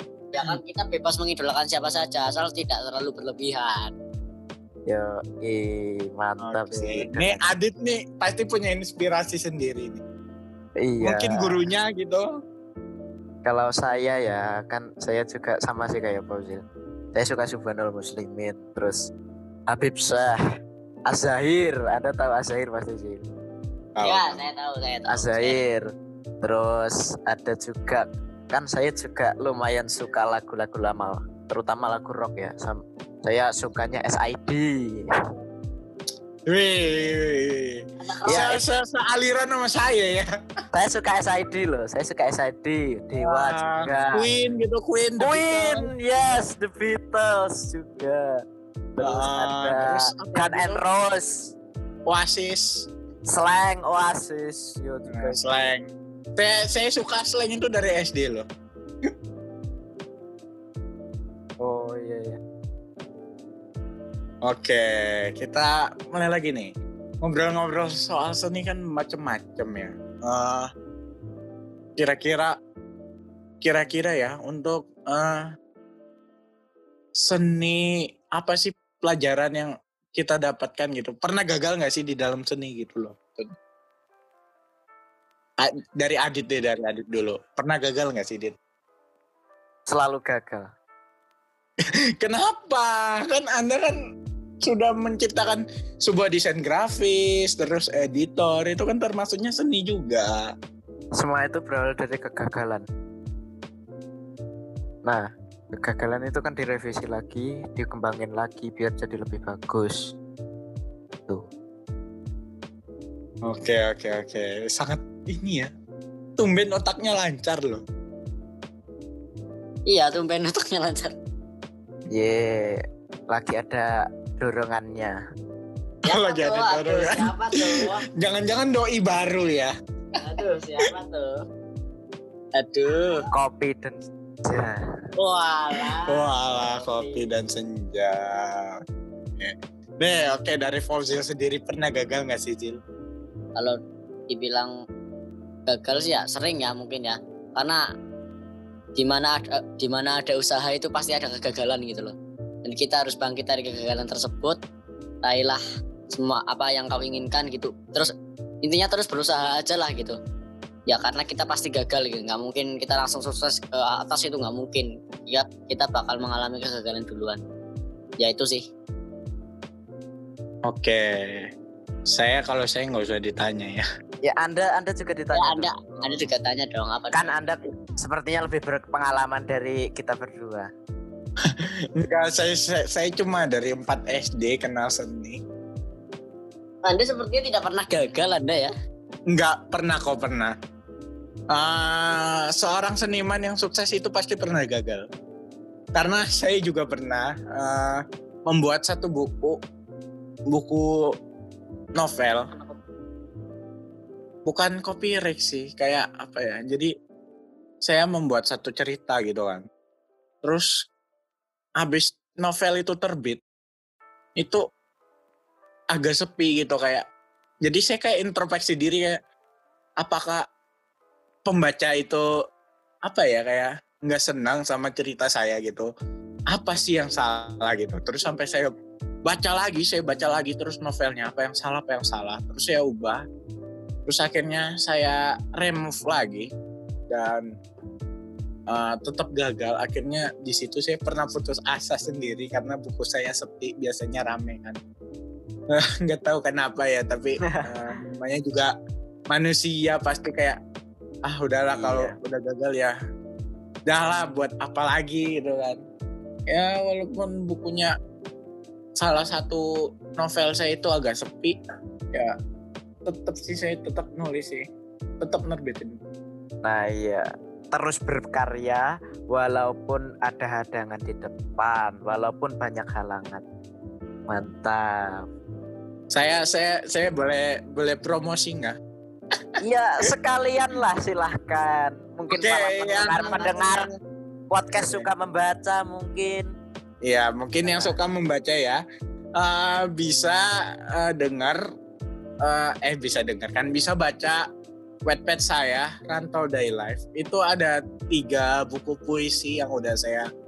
Ya kan kita bebas mengidolakan siapa saja asal tidak terlalu berlebihan. Yo, ih, mantap Oke. sih. Nih Adit nih pasti punya inspirasi sendiri nih. Iya. Mungkin gurunya gitu. Kalau saya ya kan saya juga sama sih kayak Fauzil. Saya suka Subhanul Muslimin, terus Habib Syah, Azahir, Anda tahu Azahir pasti sih. Ya, saya tahu, saya tahu. Azahir. Terus ada juga kan saya juga lumayan suka lagu-lagu lama, terutama lagu rock ya. Saya sukanya SID. Wih. Ya. Ya, se sealiran sama saya ya. Saya suka SID loh. Saya suka SID. Dewa Wah, juga. Queen gitu, Queen. The Queen, Beatles. yes, The Beatles juga. Terus Ah, ada terus Gun and? Rose, Oasis. Slang, Oasis, yo juga. Nah, slang. Saya, saya suka slang itu dari SD loh. Oh iya iya. Oke, kita mulai lagi nih. Ngobrol-ngobrol soal seni kan macem-macem ya. Eh, kira-kira, kira-kira ya untuk eh, seni apa sih pelajaran yang kita dapatkan gitu? Pernah gagal nggak sih di dalam seni gitu loh? Dari Adit deh, dari Adit dulu. Pernah gagal nggak sih, Dit? Selalu gagal. Kenapa? Kan Anda kan sudah menciptakan sebuah desain grafis, terus editor, itu kan termasuknya seni juga. Semua itu berawal dari kegagalan. Nah, kegagalan itu kan direvisi lagi, dikembangin lagi biar jadi lebih bagus. Tuh. Oke, oke, oke. Sangat ini ya. Tumben otaknya lancar loh. Iya, tumben otaknya lancar. Ye, lagi ada dorongannya. Lagi ada dorongan. siapa tuh? Jangan-jangan doi baru ya. Aduh, siapa tuh? Aduh, Kopi dan senja. walah. Walah, kopi dan senja. Oke. Deh, oke dari Fauzil sendiri pernah gagal nggak sih, Cil? Kalau dibilang gagal sih ya sering ya mungkin ya. Karena di mana ada di mana ada usaha itu pasti ada kegagalan gitu loh. Dan kita harus bangkit dari kegagalan tersebut. Raihlah semua apa yang kau inginkan gitu. Terus intinya terus berusaha aja lah gitu. Ya karena kita pasti gagal gitu. Nggak mungkin kita langsung sukses ke atas itu nggak mungkin. Ya kita bakal mengalami kegagalan duluan. Ya itu sih. Oke. Saya kalau saya nggak usah ditanya ya. Ya Anda Anda juga ditanya. Ya. Anda Anda juga tanya dong apa Kan dong? Anda sepertinya lebih berpengalaman dari kita berdua. Enggak, saya, saya, saya cuma dari 4 SD kenal seni. Anda sepertinya tidak pernah gagal Anda ya. Enggak pernah kok pernah. Ah, seorang seniman yang sukses itu pasti pernah gagal. Karena saya juga pernah ah, membuat satu buku, buku novel. Bukan copyright sih, kayak apa ya? Jadi saya membuat satu cerita gitu kan. Terus habis novel itu terbit, itu agak sepi gitu kayak. Jadi saya kayak introspeksi diri kayak apakah pembaca itu apa ya kayak nggak senang sama cerita saya gitu. Apa sih yang salah gitu. Terus sampai saya baca lagi, saya baca lagi terus novelnya apa yang salah, apa yang salah. Terus saya ubah. Terus akhirnya saya remove lagi dan uh, tetap gagal. Akhirnya di situ saya pernah putus asa sendiri karena buku saya sepi, biasanya rame kan. Nggak tahu kenapa ya, tapi uh, namanya juga manusia pasti kayak ah udahlah kalau Iya. udah gagal ya udahlah buat apa lagi gitu kan ya walaupun bukunya salah satu novel saya itu agak sepi ya tetap sih saya tetap nulis sih tetap nerbitin Nah iya, terus berkarya walaupun ada hadangan di depan, walaupun banyak halangan. Mantap. saya saya saya boleh boleh promosi nggak Iya, sekalian lah silahkan. Mungkin Oke, para yang- pendengar-pendengar podcast suka membaca mungkin. ya mungkin yang suka membaca ya eh, bisa eh, dengar eh, eh bisa dengar kan bisa baca Wattpad saya Rantau Day Life itu ada tiga buku puisi yang udah saya